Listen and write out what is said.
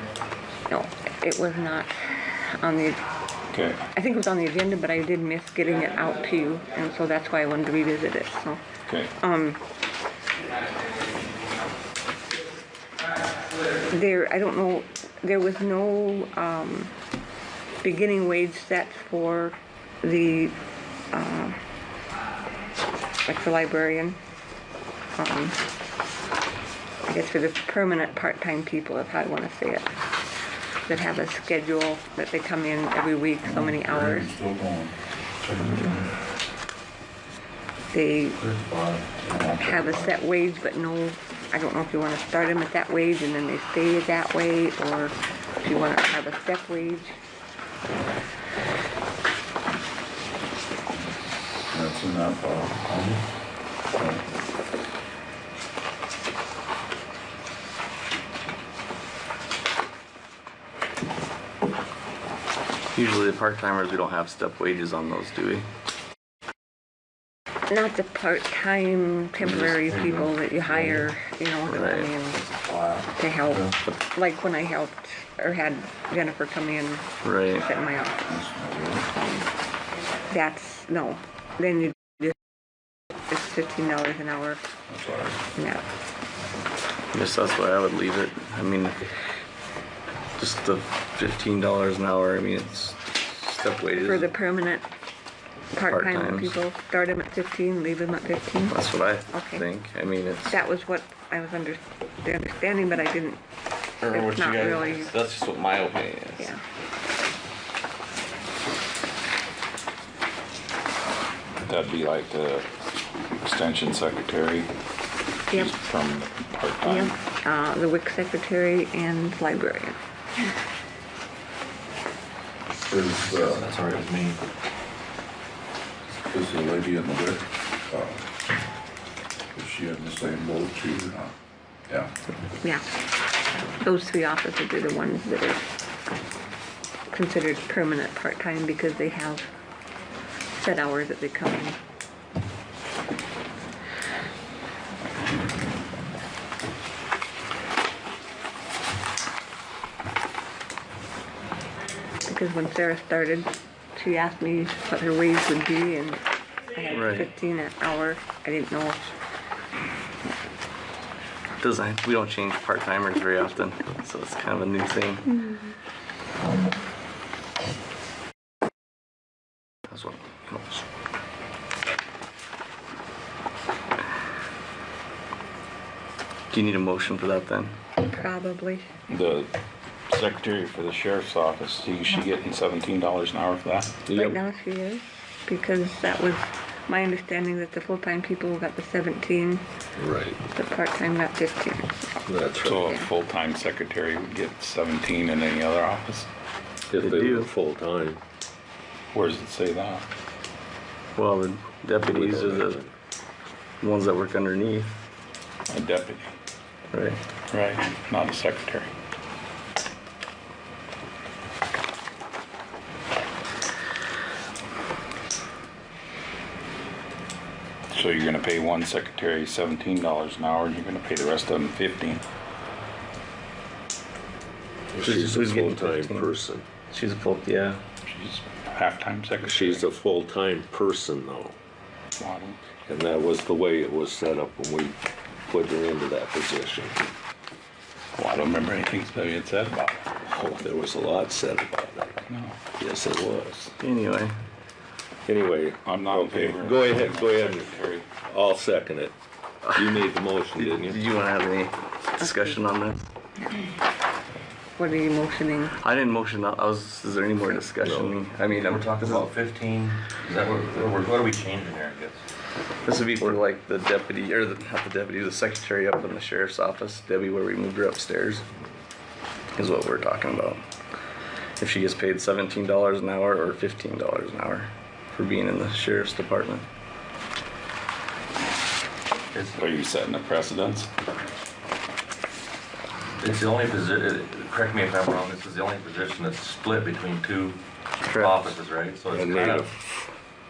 No, it was not on the, Okay, I think it was on the agenda, but I did miss getting it out to you, and so that's why I wanted to revisit it, so. okay. There, I don't know, there was no, um, beginning wage set for the, uh, like the librarian. Um, I guess for the permanent part-time people, if I wanna say it, that have a schedule, that they come in every week, so many hours. Still going. They There's Bob. have a set wage, but no, I don't know if you wanna start them at that wage and then they stay that way, or if you wanna have a step wage. That's enough, Bob. Usually the part timers, we don't have step wages on those, do we? Not the part-time temporary people that you hire, you know, to come Right. in to help. Like when I helped, or had Jennifer come in Right. at my office, That's not that's, no, then you just, it's fifteen dollars an hour, good. Sorry. and that, Guess that's why I would leave it. I mean, just the fifteen dollars an hour, I mean, it's step wages. for the permanent part-time Part-times. people, start them at fifteen, leave them at fifteen. That's what I Okay. think. I mean, it's, That was what I was under, the understanding, but I didn't, Or what it's you not guys- really, that's just what my opinion is. yeah. That'd be like the extension secretary. Yep. She's From part-time. Yeah, uh, the WIC secretary and librarian. Is, uh, That's all right with me. is the lady in the wick, uh, is she in the same boat too or not? Yeah. Yeah. Those three offices are the ones that are considered permanent part-time because they have set hours that they come in. Because when Sarah started, she asked me what her wage would be and I had Right. fifteen an hour. I didn't know. Doesn't, we don't change part timers very often, so it's kind of a new thing. That's what. Do you need a motion for that then? Probably. The secretary for the sheriff's office, she, she getting seventeen dollars an hour for that? Right now she is, because that was my understanding that the full-time people got the seventeen, Right, the part-time got fifteen. that's right. So a full-time secretary would get seventeen in any other office? If They they do. were full-time. Where does it say that? Well, the deputies are we don't the have ones that work underneath, A deputy, right? right, not a secretary. So you're gonna pay one secretary seventeen dollars an hour, and you're gonna pay the rest of them fifteen? it. She's a Who's getting full-time 15? person. She's a full, yeah. She's half-time secretary. She's a full-time person though. model. And that was the way it was set up when we put her into that position. Well, I don't remember anything Stevie had said about it. Oh, there was a lot said about it. No. Yes, it was. Anyway, Anyway, I'm not in okay, favor. go ahead, go ahead. Secretary. I'll second it. You made the motion, didn't did you? you wanna have any discussion on this? What are you motioning? I didn't motion, I was, is there any more discussion? I mean, I'm We're talking about fifteen, is that what, what what are we changing there, I guess? This would be for like the deputy, or the, not the deputy, the secretary up in the sheriff's office, Debbie, where we moved her upstairs, is what we're talking about. If she gets paid seventeen dollars an hour or fifteen dollars an hour for being in the sheriff's department. Are you setting a precedence? It's the only position, correct me if I'm wrong, this is the only position that's split between two Correct. offices, right? So it's And kind then, of,